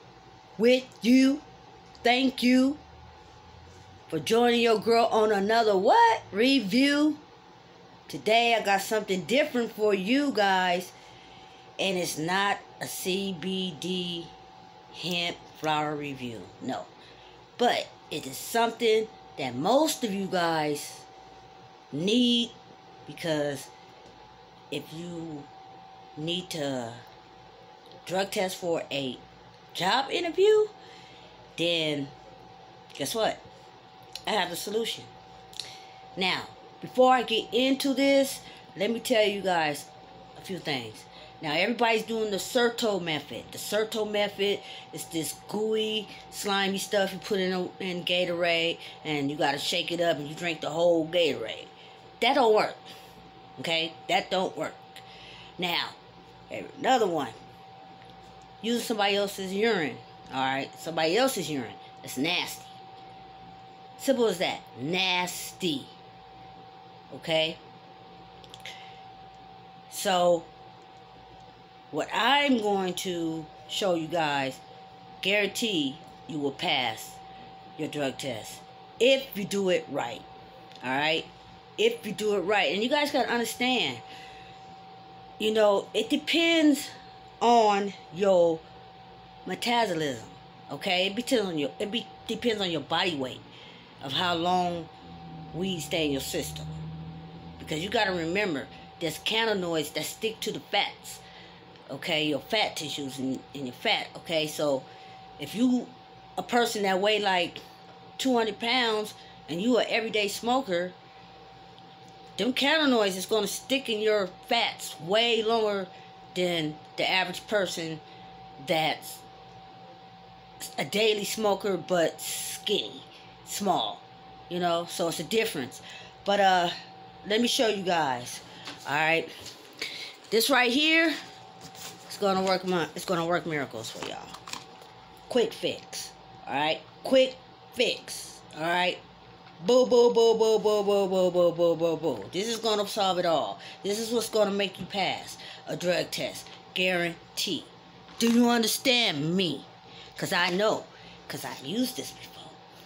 with you? Thank you for joining your girl on another what? Review. Today I got something different for you guys. And it's not a CBD hemp flower review. No. But it is something that most of you guys need because if you need to drug test for a job interview, then guess what? I have the solution. Now, before I get into this, let me tell you guys a few things. Now, everybody's doing the Certo method. The Certo method is this gooey, slimy stuff you put in, a, in Gatorade, and you got to shake it up, and you drink the whole Gatorade. That don't work. Okay? That don't work. Now, another one. Using somebody else's urine. Alright? Somebody else's urine. It's nasty. Simple as that. Nasty. Okay? So, what I'm going to show you guys, guarantee you will pass your drug test. If you do it right. Alright? If you do it right. And you guys got to understand, you know, it depends on your metabolism. Okay? It depends on your it be, depends on your body weight of how long weed stay in your system. Because you got to remember, there's cannabinoids that stick to the fats. Okay, your fat tissues and, in your fat. Okay, so if you a person that weigh like 200 pounds and you are everyday smoker, them cannabinoids is going to stick in your fats way longer than the average person that's a daily smoker but skinny, small. You know, so it's a difference. But uh let me show you guys. Alright. This right here is gonna work my it's gonna work miracles for y'all. Quick fix. Alright? Quick fix. Alright? Boo, boo, boo, boo, boo, boo, boo, boo, boo, boo, boo. This is going to solve it all. This is what's going to make you pass a drug test. Guarantee. Do you understand me? Because I know. Because I've used this before.